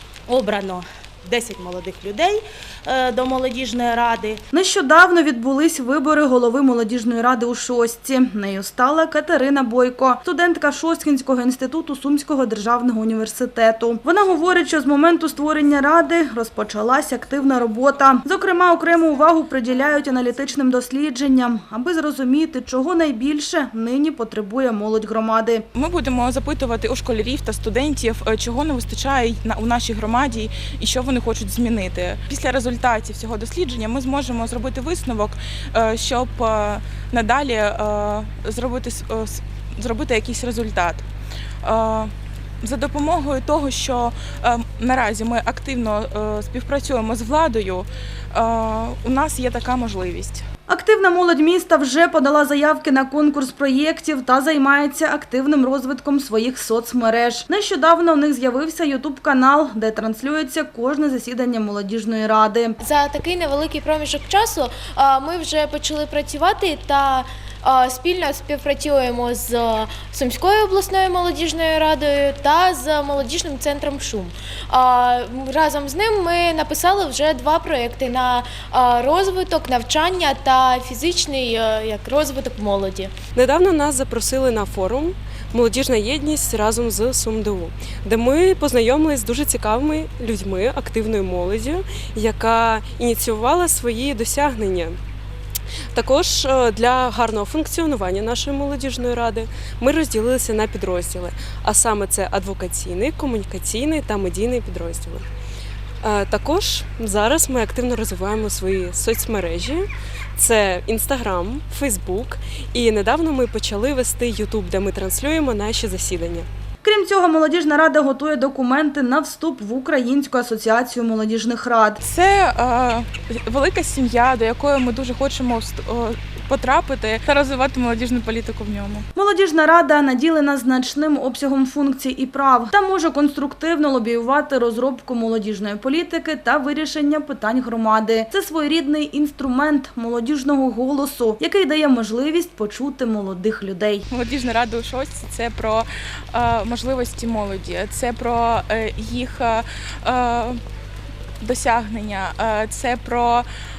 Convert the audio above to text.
Обрано 10 молодих людей до молодіжної ради. Нещодавно відбулись вибори голови молодіжної ради у Шостці. Нею стала Катерина Бойко, студентка Шосткінського інституту Сумського державного університету. Вона говорить, що з моменту створення ради розпочалась активна робота. Зокрема, окрему увагу приділяють аналітичним дослідженням, аби зрозуміти, чого найбільше нині потребує молодь громади. Ми будемо запитувати у школярів та студентів, е, чого не вистачає на- у нашій громаді і що вони хочуть змінити. Після результатів цього дослідження ми зможемо зробити висновок, е, щоб е, надалі е, зробити, зробити якийсь результат. За допомогою того, що наразі ми активно співпрацюємо з владою, у нас є така можливість. Активна молодь міста вже подала заявки на конкурс проєктів та займається активним розвитком своїх соцмереж. Нещодавно у них з'явився ютуб-канал, де транслюється кожне засідання молодіжної ради. За такий невеликий проміжок часу ми вже почали працювати та спільно співпрацюємо з Сумською обласною молодіжною радою та з молодіжним центром Шум. Разом з ним ми написали вже два проекти на розвиток, навчання та фізичний е, як розвиток молоді. Недавно нас запросили на форум Молодіжна єдність разом з СумДУ, де ми познайомилися з дуже цікавими людьми, активною молоддю, яка ініціювала свої досягнення. Також е, для гарного функціонування нашої молодіжної ради ми розділилися на підрозділи, а саме це адвокаційний, комунікаційний та медійний підрозділи. Е, Також зараз ми активно розвиваємо свої соцмережі. Це Інстаграм, Фейсбук. І недавно ми почали вести Ютуб, де ми транслюємо наші засідання. Крім цього, молодіжна рада готує документи на вступ в Українську асоціацію молодіжних рад. Це е, велика сім'я, до якої ми дуже хочемо потрапити та розвивати молодіжну політику в ньому. Молодіжна рада наділена значним обсягом функцій і прав та може конструктивно лобіювати розробку молодіжної політики та вирішення питань громади. Це своєрідний інструмент молодіжного голосу, який дає можливість почути молодих людей. Молодіжна рада у шостці це про е, можливості молоді, це про е, їх е, досягнення, це про